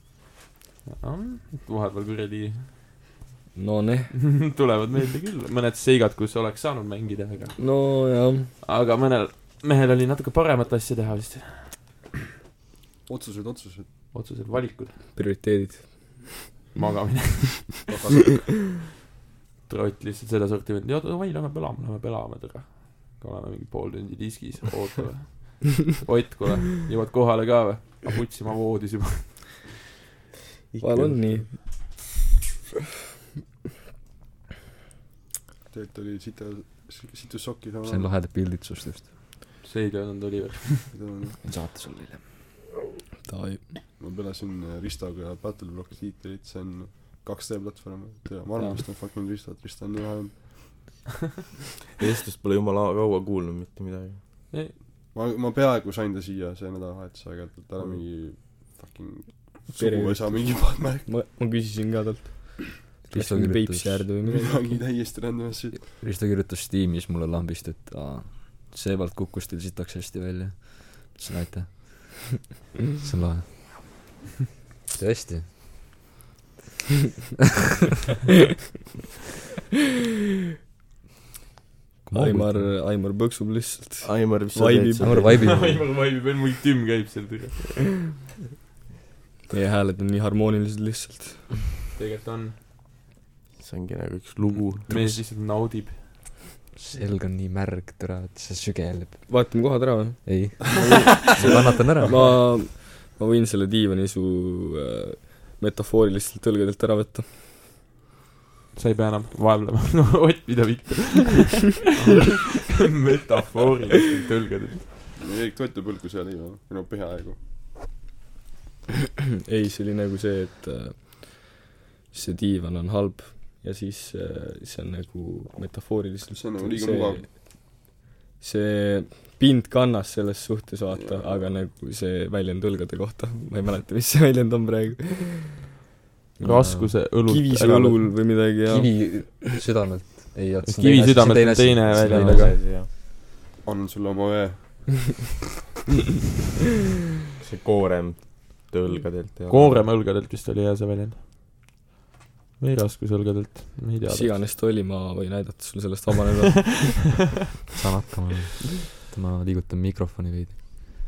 vahepeal kuradi no neh , tulevad meelde küll mõned seigad , kus oleks saanud mängida , aga , no jah , aga mõnel mehel oli natuke paremat asja teha vist . otsused , otsused . otsused , valikud , prioriteedid . magamine . trott lihtsalt sedasorti vend , ja davai , lähme pelame , lähme pelame , tere . oleme mingi pool tundi diskis , ootame . Ott , kuule , jõuad kohale ka või ? aga putsi , ma voodis juba . vahel on nii . tegelikult oli sita , situs sokki sama . sain lahedad pildid sinust just . see ei teadnud Oliver . saata sulle hiljem . ma pelasin äh, Ristoga Battle Block tiitlit , see on 2D platvorm , et ma arvan , vist on fucking Ristot , Risto on nii hea . Eestist pole jumala kaua kuulnud mitte midagi . ma , ma peaaegu sain ta siia see nädalavahetus , aga ta tal on mingi fucking suguvõsa mingi märk , ma , ma küsisin ka talt . Risto läks mingi kirjutas- Peipsi äärde või midagi . midagi täiesti random shit . Risto kirjutas Steamis mulle lambist , et aa , seevalt kukkus teil sitaks hästi välja . ütlesin aitäh . see on lahe . tõesti . Aimar , Aimar põksub lihtsalt . Aimar , mis sa Vaibib. teed seal ? Aimar vaibib . Aivar vaibib , veel mingi tümm käib seal tüdruk . Teie hääled on nii harmoonilised lihtsalt . tegelikult on . see ongi nagu üks lugu . mees lihtsalt naudib . selg on nii märg , türa , et see sügeleb . vaatame kohad ära või ? ei , ma kannatan ära . ma , ma võin selle diivani su äh, metafoori lihtsalt õlgadelt ära võtta . sa ei pea enam vaevlema . no Ott , mida vittu . metafooriliselt tõlgendad . me kõik toitu põlku seal ei joo , no peaaegu . ei , see oli nagu see , et äh, see diivan on halb ja siis äh, see on nagu metafooriliselt See on nagu liiga mugav. . see pind kannas selles suhtes , vaata , aga nagu see väljend õlgade kohta , ma ei mäleta , mis see väljend on praegu . raskuse õlut . kivisu õlul või midagi ja kivi südamelt . ei , oot , see on Kivi teine asi, see on südamelt on asi, teine see on väljend, teine aga- asi. annan sulle oma õe . see koorem tõlgadelt ja koorema õlgadelt vist oli hea see väljend . või raskuse õlgadelt , ma ei mis tea . iganes ta oli , ma võin aidata sul sellest vabaneda . saan hakkama . oota , ma liigutan mikrofoni veidi .